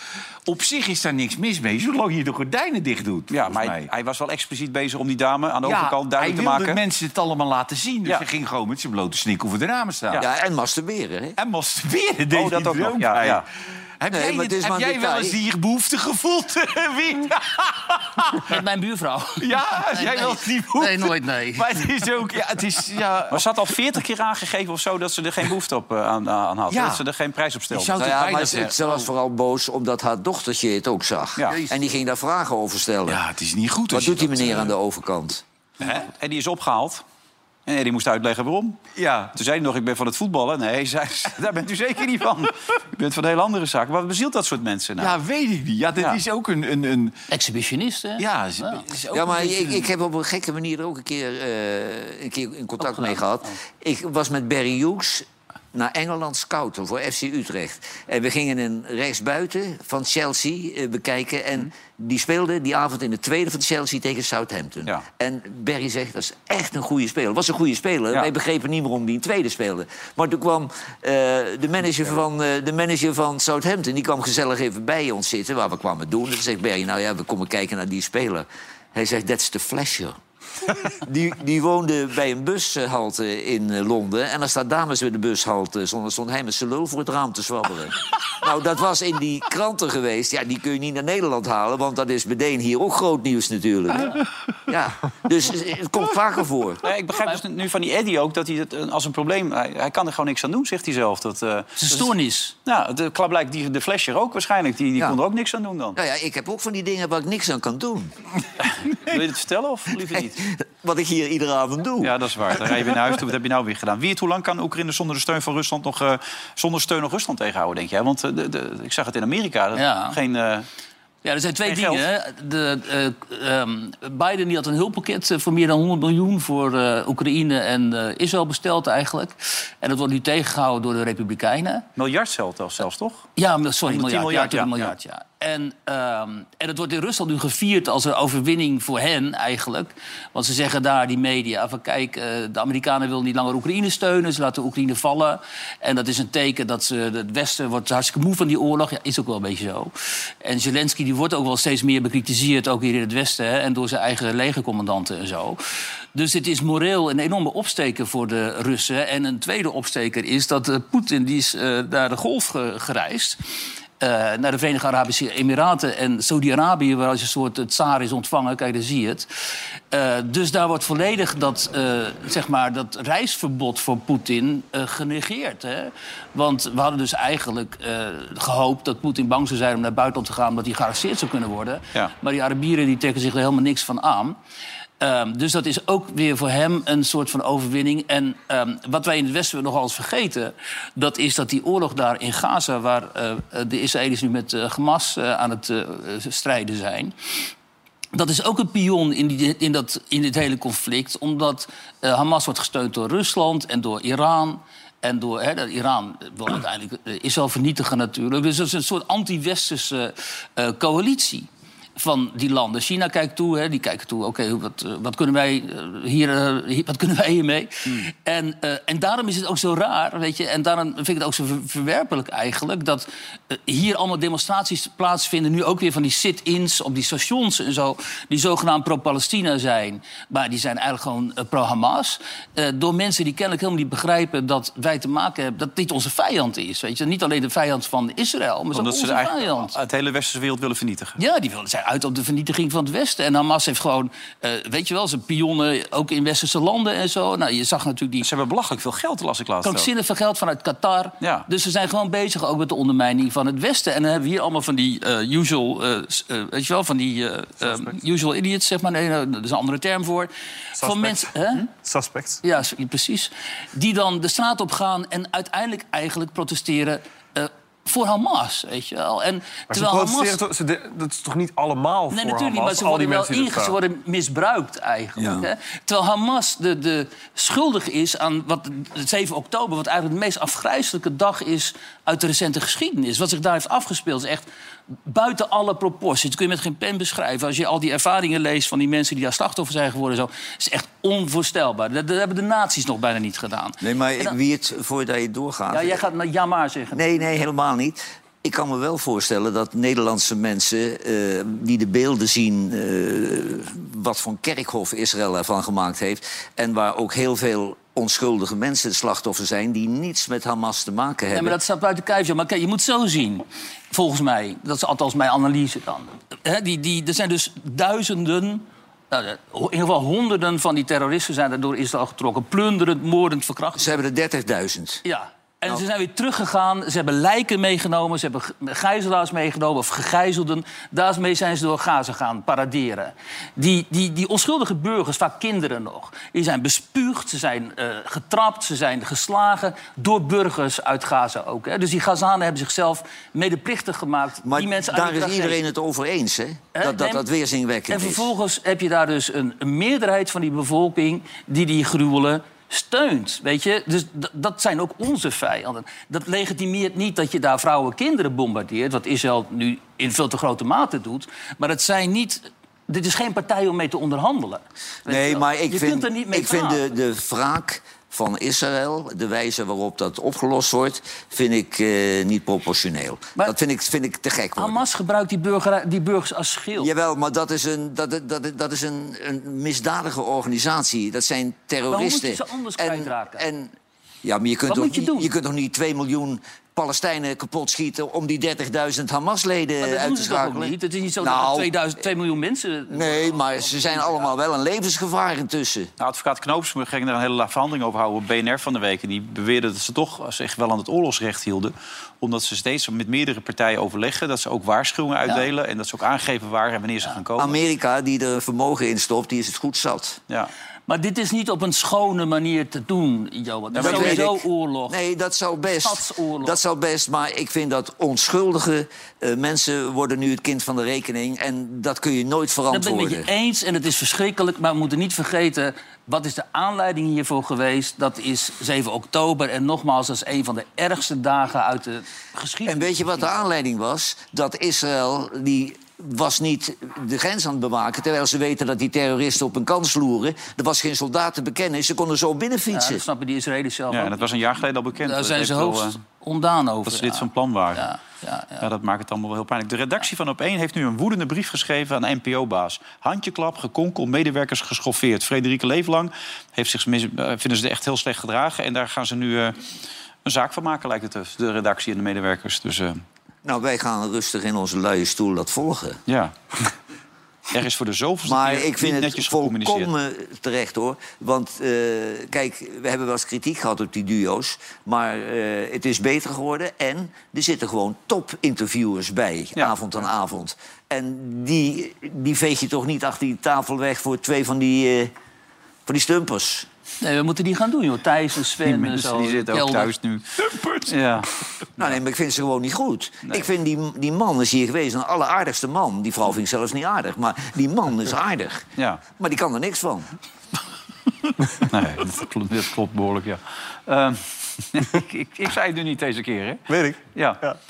Op zich is daar niks mis mee, zolang je de gordijnen dicht doet. Ja, maar hij, mij. hij was wel expliciet bezig om die dame aan de Ja, overkant duidelijk hij te wilde maken. mensen het allemaal laten zien. Dus Ja. hij ging gewoon met zijn blote snikkel voor de ramen staan. Ja, en masturberen. Hè? En masturberen deed Oh, dat hij ook er nog. Ja, bij. ja. Heb Nee, jij, maar het is heb maar een jij wel eens detail. die behoefte gevoeld, Wien? Met mijn buurvrouw. Ja, heb Nee, jij nee. wel eens die behoefte? Nee, nooit, nee. Maar het is ook... Ja, het is, ja, Maar ze had al 40 keer aangegeven of zo dat ze er geen behoefte op, eh, aan, aan had. Ja. Dat ze er geen prijs op stelde. Die zou- Nou het ja, bijna Oh. maar ze, zeggen. ze was vooral boos omdat haar dochtertje het ook zag. Ja. En die ging daar vragen over stellen. ja, het is niet goed. Wat als je doet die dat, meneer eh, aan de overkant? En die is opgehaald. En Eddie moest uitleggen waarom. Ja, Toen zei hij nog, ik ben van het voetballen. Nee, zei ze, daar bent u zeker niet van. U bent van een hele andere zaak. Wat bezielt dat soort mensen nou? ja, weet ik niet. Ja, dit Ja. is ook een... een, een Exhibitionist, hè? ja, is, is ook Ja, maar een beetje ik, een- ik heb op een gekke manier er ook een keer, eh, een keer in contact mee Oh. gehad. Ik was met Barry Hughes naar Engeland scouten voor FC Utrecht. En we gingen een rechtsbuiten van Chelsea eh, bekijken. Hm. En die speelde die avond in de tweede van Chelsea tegen Southampton. Ja. En Barry zegt, dat is echt een goede speler. Was een goede speler. Ja. Wij begrepen niet waarom die een tweede speelde. Maar toen kwam eh, de, manager van, eh, de manager van Southampton... die kwam gezellig even bij ons zitten, waar we kwamen doen. En toen zegt Barry, nou ja, we komen kijken naar die speler. Hij zegt, that's the flasher. Die, die woonde bij een bushalte in eh, Londen. En als daar dames bij de bushalte stonden... stond hij met zijn lul voor het raam te zwabberen. nou, dat was in die kranten geweest. Ja, die kun je niet naar Nederland halen... want dat is meteen hier ook groot nieuws natuurlijk. ja, dus eh, het komt vaker voor. Nee, ik begrijp dus nu van die Eddie ook dat hij het eh, als een probleem... Hij, hij kan er gewoon niks aan doen, zegt hij zelf. Dat, eh, Het is een stoornis. nou, de, blijkt die, de flesje ook waarschijnlijk. Die, die Ja. kon er ook niks aan doen dan. Nou ja, ik heb ook van die dingen waar ik niks aan kan doen. Wil je het vertellen of liever niet? Wat ik hier iedere avond doe. Ja, dat is waar. Dan rij je weer naar huis toe. Wat heb je nou weer gedaan? Wie het, hoe lang kan Oekraïne zonder de steun van Rusland nog, eh, zonder steun nog Rusland tegenhouden, denk jij? Want eh, de, de- ik zag het in Amerika. Dat Ja. Geen, eh, Ja, er zijn twee En dingen. hè. De, eh, ehm, Biden die had een hulppakket eh, voor meer dan 100 miljoen voor eh, Oekraïne en eh, Israël besteld eigenlijk. En dat wordt nu tegengehouden door de Republikeinen. miljard geld al zelfs, toch? Ja, maar- sorry, 110 miljard. miljard, miljard, ja, miljard ja. En, ehm, en het wordt in Rusland nu gevierd als een overwinning voor hen eigenlijk. Want ze zeggen daar, die media, van kijk, eh, de Amerikanen willen niet langer Oekraïne steunen. Ze laten Oekraïne vallen. En dat is een teken dat ze, het Westen wordt hartstikke moe van die oorlog. Ja, is ook wel een beetje zo. En Zelensky die wordt ook wel steeds meer bekritiseerd, ook hier in het Westen. Hè, en door zijn eigen legercommandanten en zo. Dus dit is moreel een enorme opsteker voor de Russen. En een tweede opsteker is dat eh, Poetin, die is eh, naar de golf ge- gereisd. eh, naar de Verenigde Arabische Emiraten en Saudi-Arabië, waar als een soort eh, tsaar is ontvangen. Kijk, daar zie je het. Eh, dus daar wordt volledig dat, eh, zeg maar, dat reisverbod voor Poetin eh, genegeerd. Hè? Want we hadden dus eigenlijk eh, gehoopt dat Poetin bang zou zijn om naar het buitenland te gaan, omdat hij gearresteerd zou kunnen worden. Ja. Maar die Arabieren die trekken zich er helemaal niks van aan. Ehm, dus dat is ook weer voor hem een soort van overwinning. En ehm, wat wij in het Westen nogal eens vergeten... dat is dat die oorlog daar in Gaza... waar eh, de Israëli's nu met eh, Hamas eh, aan het eh, strijden zijn... Dat is ook een pion in, die, in, dat, in dit hele conflict. Omdat eh, Hamas wordt gesteund door Rusland en door Iran. En door hè, dat Iran wil uiteindelijk eh, Israël vernietigen natuurlijk. Dus dat is een soort anti-westerse eh, coalitie van die landen. China kijkt toe, hè, die kijken toe. Oké, hoe- wat, eh, wat kunnen wij eh, hier, eh, hier- wat kunnen wij hiermee? En, eh, en daarom is het ook zo raar, weet je. En daarom vind ik het ook zo ver- verwerpelijk eigenlijk dat eh, hier allemaal demonstraties plaatsvinden. Nu ook weer van die sit-ins op die stations en zo. Die zogenaamd pro-Palestina zijn. Maar die zijn eigenlijk gewoon eh, pro-Hamas. Eh, door mensen die kennelijk helemaal niet begrijpen dat wij te maken hebben. dat dit onze vijand is. Weet je? Niet alleen de vijand van Israël, maar het is ook Omdat onze ze eigenlijk vijand. het hele westerse wereld willen vernietigen. Ja, die wilden zijn uit op de vernietiging van het Westen. En Hamas heeft gewoon, eh, weet je wel, zijn pionnen ook in westerse landen en zo. Nou, je zag natuurlijk die Ze hebben belachelijk veel geld, las ik laatst ook. krankzinnig veel geld vanuit Qatar. Ja. Dus ze zijn gewoon bezig ook met de ondermijning van het Westen. En dan hebben we hier allemaal van die eh, usual, eh, s- eh, weet je wel, van die eh, ehm, usual idiots, zeg maar. Nee, nou, dat is een andere term voor. Van mensen, Hm? hè? Suspect. Ja, s- precies. Die dan de straat op gaan en uiteindelijk eigenlijk protesteren eh, voor Hamas, weet je wel. En Maar ze terwijl protesteren Hamas... toch, ze de- dat is toch niet allemaal Nee, voor natuurlijk niet, Hamas, maar ze al die worden wel mensen die dat inge- ze vragen? worden misbruikt eigenlijk. Ja. Hè? Terwijl Hamas de, de schuldig is aan wat, het 7 oktober... wat eigenlijk de meest afgrijzelijke dag is uit de recente geschiedenis. Wat zich daar heeft afgespeeld is echt buiten alle proporties. Dat kun je met geen pen beschrijven. Als je al die ervaringen leest van die mensen die daar slachtoffer zijn geworden... en Zo, is echt onvoorstelbaar. Dat, dat hebben de naties nog bijna niet gedaan. Nee, maar ik, wie het voordat je doorgaat. Ja, jij gaat naar ja maar zeggen. Nee, nee, helemaal niet. Ik kan me wel voorstellen dat Nederlandse mensen eh, die de beelden zien... eh, wat voor een kerkhof Israël ervan gemaakt heeft... en waar ook heel veel onschuldige mensen het slachtoffer zijn... die niets met Hamas te maken Nee, hebben. maar dat staat buiten kijf. joh. Maar kijk, je moet zo zien, volgens mij, dat is althans mijn analyse dan. Hè, die, die, er zijn dus duizenden, nou, eh, ho- in ieder geval honderden van die terroristen zijn daardoor Israël getrokken. Plunderend, moordend, verkracht. Ze hebben er 30.000. Ja. En Nou. ze zijn weer teruggegaan. Ze hebben lijken meegenomen. Ze hebben ge- gijzelaars meegenomen of gegijzelden. Daarmee zijn ze door Gaza gaan paraderen. Die, die, die onschuldige burgers, vaak kinderen nog... die zijn bespuugd, ze zijn eh, getrapt, ze zijn geslagen... door burgers uit Gaza ook. Hè. Dus die Gazanen hebben zichzelf medeplichtig gemaakt. Maar die mensen uit daar die is tragedie. iedereen het over eens, hè? Hè? Dat dat, Nee, dat weerzinwekkend En is. vervolgens heb je daar dus een, een meerderheid van die bevolking die die gruwelen steunt. Weet je? Dus d- dat zijn ook onze vijanden. Dat legitimeert niet dat je daar vrouwen en kinderen bombardeert, wat Israël nu in veel te grote mate doet. Maar het zijn niet. Dit is geen partij om mee te onderhandelen. Weet je Nee, wel. maar ik je vind, kunt er niet mee ik vind praten. de, de wraak van Israël, de wijze waarop dat opgelost wordt, vind ik eh, niet proportioneel. dat vind ik, vind ik te gek. worden. Hamas gebruikt die, burger, die burgers als schild. Jawel, maar dat is, een, dat, dat, dat is een, een misdadige organisatie. Dat zijn Maar hoe moet terroristen. je ze anders En- kwijtraken? En, ja, maar je kunt, Wat toch, moet je niet- doen? je kunt toch niet 2 miljoen Palestijnen kapot schieten om die 30.000 Hamas-leden maar dat uit doen eh, te ze toch ook schakelen? niet? Het is niet zo dat Nou, er 2000, 2 miljoen mensen... Nee, maar ze zijn allemaal wel een levensgevaar intussen. Nou, advocaat Knoops ging daar een hele la- verhandeling over houden op BNR van de week. En die beweerde dat ze toch zich wel aan het oorlogsrecht hielden. Omdat ze steeds met meerdere partijen overleggen. Dat ze ook waarschuwingen uitdelen. En dat ze ook aangeven waar en wanneer ze gaan komen. Amerika, die er vermogen in stopt, die is het goed zat. Ja. Maar dit is niet op een schone manier te doen, Johan. Dat is dat weet sowieso ik. oorlog. Nee, dat zou best. Stadsoorlog. Dat zou best, maar ik vind dat onschuldige eh, mensen worden nu het kind van de rekening. En dat kun je nooit Dat ben ik met verantwoorden. je eens en het is verschrikkelijk. Maar we moeten niet vergeten, wat is de aanleiding hiervoor geweest? Dat is 7 oktober en nogmaals, dat is een van de ergste dagen uit de geschiedenis. En weet je wat de aanleiding was? Dat Israël die was niet de grens aan het bewaken... terwijl ze weten dat die terroristen op een kans loeren. Er was geen soldaat te bekennen. Ze konden zo Ja, binnenfietsen. dat snappen die Israëli's zelf Ja, en ook. dat was een jaar geleden al bekend. Daar Dat zijn ze heeft wel, hoogst eh, ondaan over. Dat ze dit ja. van plan waren. Ja, ja, ja. Ja, dat maakt het allemaal wel heel pijnlijk. De redactie van Opeen heeft nu een woedende brief geschreven aan NPO-baas. Handjeklap, gekonkel, medewerkers geschoffeerd. Frederike Leeflang heeft zich, mis- eh, vinden ze echt heel slecht gedragen. En daar gaan ze nu eh, een zaak van maken, lijkt het. dus, De redactie en de medewerkers. Dus eh, Nou, wij gaan rustig in onze luie stoel dat volgen. ja. er is voor de zoveelste Maar keer ik vind niet het netjes gecommuniceerd. volkomen terecht, hoor. Want eh, kijk, we hebben wel eens kritiek gehad op die duo's. Maar eh, het is beter geworden. En er zitten gewoon top-interviewers bij, avond aan avond. En die, die veeg je toch niet achter die tafel weg voor twee van die, eh, van die stumpers. Nee, we moeten die gaan doen, joh. Thijs en Sven Die en mensen zo. die zitten ook Kelder. thuis nu. Ja. Nou, nee, maar ik vind ze gewoon niet goed. Ik vind die, die man is hier geweest, een alleraardigste man. Die vrouw vind ik zelfs niet aardig, maar die man is aardig. Ja, Maar die kan er niks van. Eh. nee, dat klopt, dat klopt behoorlijk, ja. Ehm, ik, ik, ik zei het nu niet deze keer, hè? Weet ik. Ja.